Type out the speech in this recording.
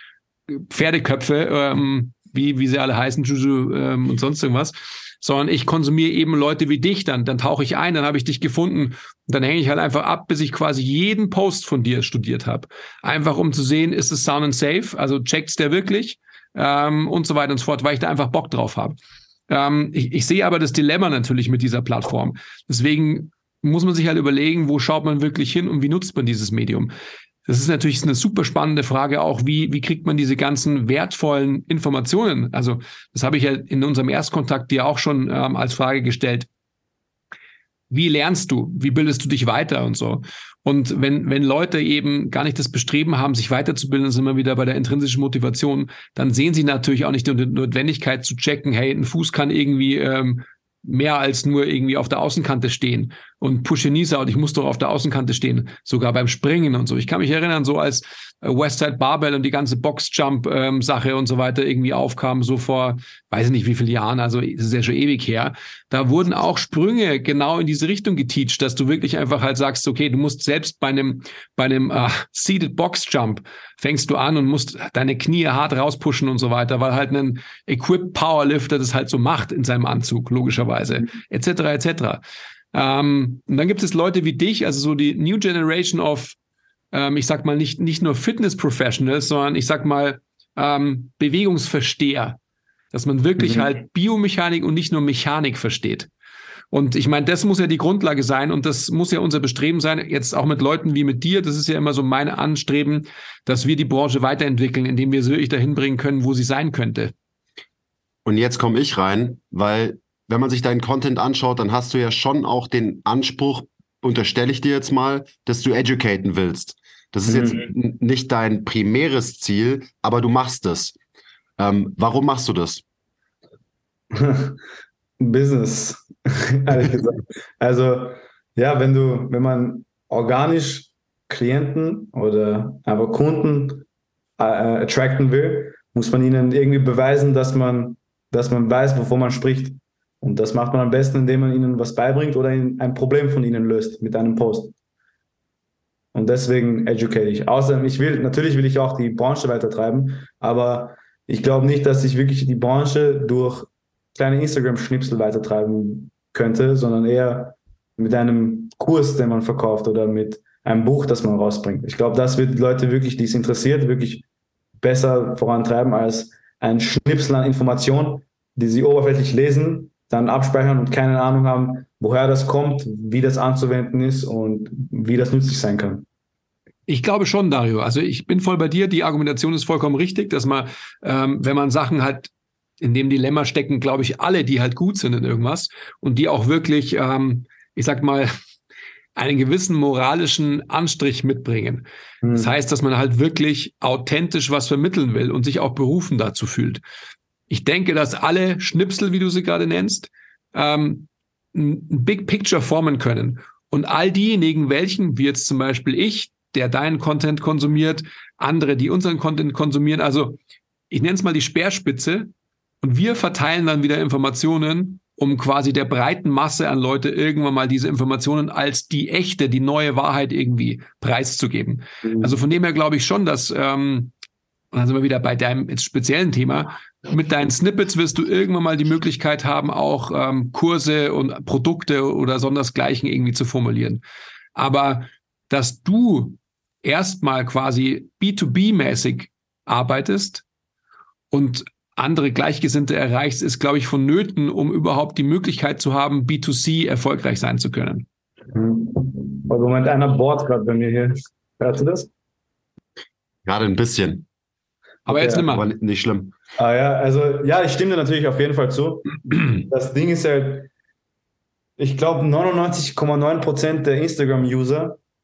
Pferdeköpfe, ähm, wie, wie sie alle heißen, Juju ähm, und sonst irgendwas, sondern ich konsumiere eben Leute wie dich dann. Dann tauche ich ein, dann habe ich dich gefunden und dann hänge ich halt einfach ab, bis ich quasi jeden Post von dir studiert habe. Einfach um zu sehen, ist es sound and safe, also checkt's der wirklich ähm, und so weiter und so fort, weil ich da einfach Bock drauf habe. Ähm, ich, ich sehe aber das Dilemma natürlich mit dieser Plattform. Deswegen muss man sich halt überlegen, wo schaut man wirklich hin und wie nutzt man dieses Medium. Das ist natürlich eine super spannende Frage auch, wie, wie kriegt man diese ganzen wertvollen Informationen? Also das habe ich ja in unserem Erstkontakt dir auch schon ähm, als Frage gestellt. Wie lernst du? Wie bildest du dich weiter und so? Und wenn, wenn Leute eben gar nicht das Bestreben haben, sich weiterzubilden, sind wir wieder bei der intrinsischen Motivation, dann sehen sie natürlich auch nicht die Notwendigkeit zu checken, hey, ein Fuß kann irgendwie ähm, mehr als nur irgendwie auf der Außenkante stehen und pushe Nisa und ich muss doch auf der Außenkante stehen, sogar beim Springen und so. Ich kann mich erinnern, so als äh, Westside Barbell und die ganze Boxjump-Sache ähm, und so weiter irgendwie aufkam, so vor, weiß ich nicht wie viele Jahren, also das ist ja schon ewig her. Da wurden auch Sprünge genau in diese Richtung geteacht, dass du wirklich einfach halt sagst, okay, du musst selbst bei einem, bei einem äh, Seated Boxjump fängst du an und musst deine Knie hart rauspushen und so weiter, weil halt ein Equipped Powerlifter das halt so macht in seinem Anzug, logischerweise, etc., etc. Ähm, und dann gibt es Leute wie dich, also so die New Generation of, ähm, ich sag mal, nicht, nicht nur Fitness Professionals, sondern ich sag mal, ähm, Bewegungsversteher. Dass man wirklich Mhm. halt Biomechanik und nicht nur Mechanik versteht. Und ich meine, das muss ja die Grundlage sein und das muss ja unser Bestreben sein, jetzt auch mit Leuten wie mit dir. Das ist ja immer so meine Anstreben, dass wir die Branche weiterentwickeln, indem wir sie wirklich dahin bringen können, wo sie sein könnte. Und jetzt komme ich rein, weil wenn man sich deinen Content anschaut, dann hast du ja schon auch den Anspruch, unterstelle ich dir jetzt mal, dass du educaten willst. Das ist jetzt Mhm. nicht dein primäres Ziel, aber du machst es. Ähm, warum machst du das? Business. Also, ja, wenn du, wenn man organisch Klienten oder aber Kunden äh, äh, attracten will, muss man ihnen irgendwie beweisen, dass man, dass man weiß, wovon man spricht. Und das macht man am besten, indem man ihnen was beibringt oder ein Problem von ihnen löst mit einem Post. Und deswegen educate ich. Außerdem, ich will, natürlich will ich auch die Branche weitertreiben, aber ich glaube nicht, dass ich wirklich die Branche durch kleine Instagram-Schnipsel weitertreiben könnte, sondern eher mit einem Kurs, den man verkauft oder mit einem Buch, das man rausbringt. Ich glaube, das wird Leute wirklich, die es interessiert, wirklich besser vorantreiben als ein Schnipsel an Informationen, die sie oberflächlich lesen, dann abspeichern und keine Ahnung haben, woher das kommt, wie das anzuwenden ist und wie das nützlich sein kann. Ich glaube schon, Dario. Also ich bin voll bei dir. Die Argumentation ist vollkommen richtig, dass man, ähm, wenn man Sachen halt in dem Dilemma stecken, glaube ich, alle, die halt gut sind in irgendwas und die auch wirklich, ähm, ich sag mal, einen gewissen moralischen Anstrich mitbringen. Hm. Das heißt, dass man halt wirklich authentisch was vermitteln will und sich auch berufen dazu fühlt. Ich denke, dass alle Schnipsel, wie du sie gerade nennst, ähm, ein Big Picture formen können. Und all diejenigen, welchen, wie jetzt zum Beispiel ich, der deinen Content konsumiert, andere, die unseren Content konsumieren, also ich nenne es mal die Speerspitze, und wir verteilen dann wieder Informationen, um quasi der breiten Masse an Leute irgendwann mal diese Informationen als die echte, die neue Wahrheit irgendwie preiszugeben. Mhm. Also von dem her glaube ich schon, dass, ähm, und dann sind wir wieder bei deinem speziellen Thema, mit deinen Snippets wirst du irgendwann mal die Möglichkeit haben, auch ähm, Kurse und Produkte oder sondersgleichen irgendwie zu formulieren. Aber dass du erstmal quasi B2B-mäßig arbeitest und andere Gleichgesinnte erreichst, ist, glaube ich, vonnöten, um überhaupt die Möglichkeit zu haben, B2C erfolgreich sein zu können. Mhm. Also Moment, einer bohrt gerade bei mir hier. Hörst du das? Gerade ein bisschen, Aber Okay, jetzt nimm aber nicht schlimm. Ah ja, also ja, ich stimme dir natürlich auf jeden Fall zu. Das Ding ist halt, ich glaube, 99,9% der Instagram-User